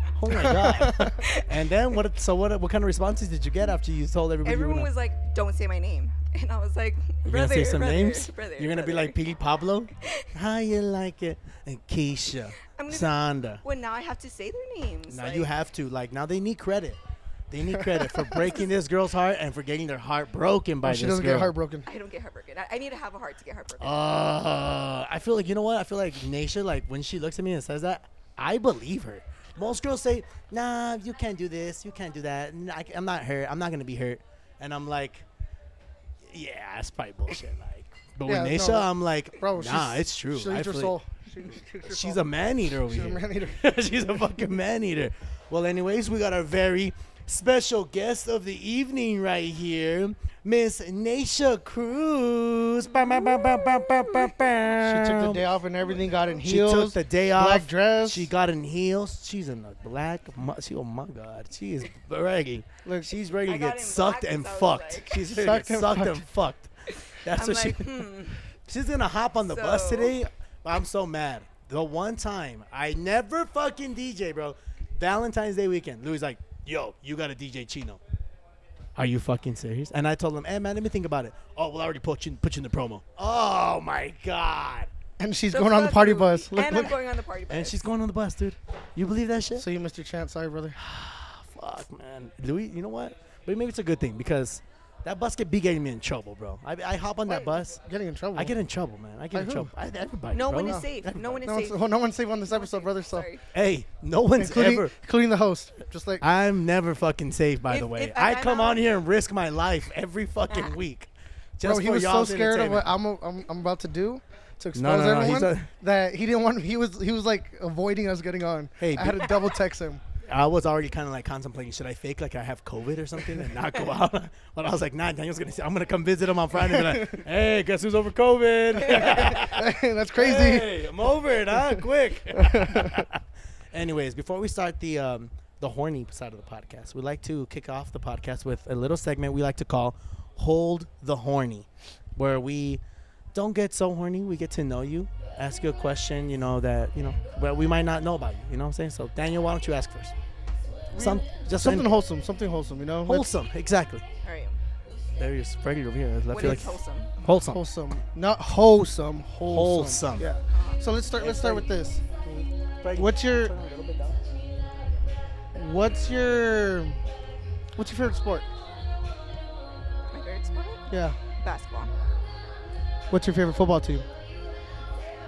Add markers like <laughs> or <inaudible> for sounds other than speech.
Oh <laughs> my god! and then what? So what? What kind of responses did you get after you told everybody? Everyone you were was like, don't say my name. <laughs> And I was like, You're gonna brother, say some brother, names. brother, You're gonna be brother." like Piggy Pablo. How you like it? And Keisha, I'm gonna- Sanda. Well, now I have to say their names. Now like, you have to like. Now they need credit. They need credit for breaking this girl's heart and for getting their heart broken by she this doesn't girl. get heartbroken." I don't get heartbroken. I, I need to have a heart to get Oh, heartbroken. Uh, I feel like you know what? I feel like Naisha, like when she looks at me and says that, I believe her. Most girls say, "Nah, you can't do this, you can't do that. N- I, am not hurt. I'm not gonna be hurt." And I'm like, "Yeah, that's probably bullshit." Like, but with Yeah, Naisha, no, I'm like, Bro, "Nah, she's- it's true." She'll I eat your feel soul. like- She'll eat your She's soul. a man eater over She's a here. man-eater. <laughs> She's a fucking man eater. Well, anyways, we got our very special guest of the evening right here, Miss Naisha Cruz. She took She took the day the off and everything, got in Um, She heels. took the day off. black dress. She got in heels. She's in a black. mu- She, oh my God, she is ready. Look, She's ready to I got get in sucked black and 'cause I was fucked. like- She's ready to get Sucked and sucked fucked. and fucked. That's I'm what <laughs> like, she. hmm. She's gonna hop on the bus So- today. I'm so mad. The one time I never fucking DJ, bro. Valentine's Day weekend, Louis like, yo, you got to DJ Chino. Are you fucking serious? And I told him, hey man, let me think about it. Oh, well, I already put you put you in the promo. Oh my god. <laughs> and she's going on the party bus. Look, and look. I'm going on the party bus. And she's going on the bus, dude. You believe that shit? So you missed your chance. Sorry, brother. Fuck, man. Louis, you know what? But maybe it's a good thing because that bus could be getting me in trouble, bro. I, I hop on that bus. Getting in trouble. I get in trouble, man. I get By in who? trouble. I, everybody. no bro. one is safe. No one is No safe. one's, well, no one's safe on this episode, brother. So, Sorry. Hey, no one's including ever. including the host, just like I'm never fucking safe, by If- the way. if I- I I come know. on here and risk my life every <laughs> fucking week. Just bro, he for was so y'all's scared of what entertainment. I'm, I'm I'm about to do to expose no, no, he's everyone a- that he didn't want. He was he was like avoiding us getting on. Hey, I had to double text him. <laughs> I was already kind of like contemplating, should I fake like I have COVID or something and not <laughs> go out? but I was like, nah, Daniel's gonna. See, I'm gonna come visit him on Friday. And be <laughs> like, hey, guess who's over COVID? That's crazy. <laughs> Hey, I'm over it, huh? Quick. <laughs> Anyways, before we start the um, the horny side of the podcast, we like to kick off the podcast with a little segment we like to call "Hold the Horny," where we don't get so horny. We get to know you, ask you a question, you know that you know well we might not know about you. You know what I'm saying? So Daniel, why don't you ask first? Some just Something any- wholesome. Something wholesome. You know. Let's- wholesome, exactly. All right. There you're spreading over here. I What feel is like wholesome? wholesome. Wholesome. Not wholesome. Wholesome. Wholesome. Yeah. So let's start. Let's start with this. Break- What's your- turn it a little bit down. What's your What's your favorite sport? My favorite sport? Yeah. Basketball. What's your favorite football team?